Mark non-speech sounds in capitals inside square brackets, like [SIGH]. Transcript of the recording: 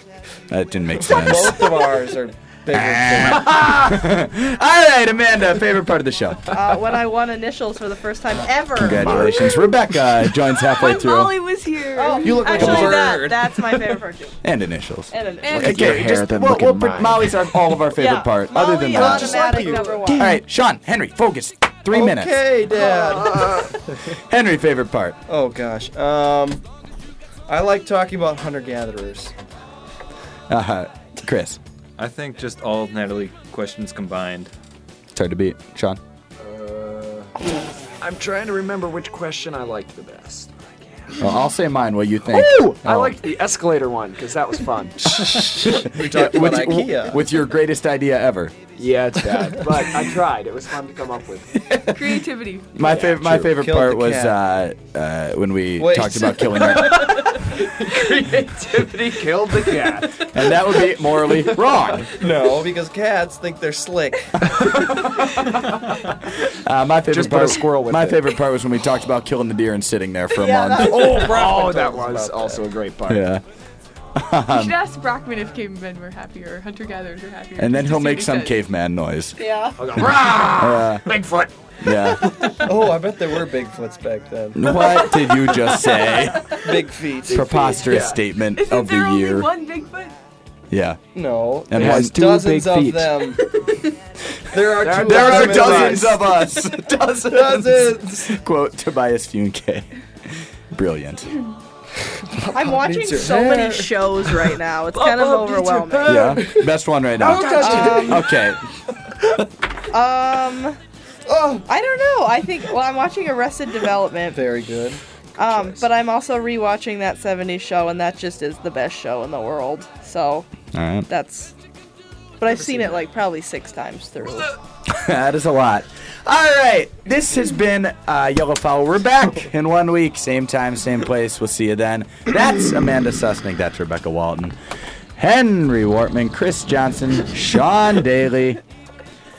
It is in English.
That didn't make sense. [LAUGHS] Both of ours are bigger. Ah, All right, Amanda, favorite part of the show. Uh, when I won initials for the first time ever. Congratulations. Rebecca joins halfway through. was here. Oh, You look like a actually, bird. That, that's my favorite part too. And initials. [LAUGHS] And an Okay, just, we'll, we'll put Molly's our, all of our favorite Yeah, part. Other than Molly that, automatic number one. All right, Sean, Henry, focus. Three minutes. Okay, Dad. Henry, favorite part. Oh gosh. Um, I like talking about hunter gatherers. Uh huh. Chris, I think just all Natalie questions combined. it's hard to beat. Sean. I'm trying to remember which question I liked the best. Well, I'll say mine. What you think? Ooh, I Oh. liked the escalator one because that [LAUGHS] was fun. Yeah, with, with your greatest idea ever. Yeah, it's bad, but I tried. It was fun to come up with. Creativity. [LAUGHS] My favorite, my favorite Killed part the was uh, cat. uh, when we Wait. talked about killing her, Creativity killed the cat. and that would be morally wrong. No, because cats think they're [LAUGHS] slick. Uh, my favorite Just put part, a squirrel with my it. favorite part was when we talked about killing the deer and sitting there for a month. oh, oh, that was also a great part. Yeah. you should Um, ask Brockman if cavemen were happier, hunter gatherers were happier. and then just he'll to see make what some he caveman noise. Yeah. Uh, Bigfoot. yeah. Oh, I bet there were Bigfoots back then. What did you just say? Big feet. Preposterous statement of the year. One Bigfoot. Yeah. No. And there's one- two dozens big of feet. [LAUGHS] them. there are There two there are of them. dozens of us. [LAUGHS] [LAUGHS] Dozens. Dozens. Quote Tobias Funke. Brilliant. I'm watching needs your so hair. many shows right now. It's kind of overwhelming. Yeah. Oh, Best one right now. Don't Ah, touch it. Um, okay. Um. Oh, I don't know. I think. Well, I'm watching Arrested Development. Very good. Um, but I'm also rewatching that '70s show, and that just is the best show in the world. So All right. that's. But I've seen it like probably six times through. [LAUGHS] that is a lot. All right. This has been uh, Yellow Fowl. We're back in one week, same time, same place. We'll see you then. That's Amanda Susnick. That's Rebecca Walton. Henry Wortman, Chris Johnson, Sean Daly.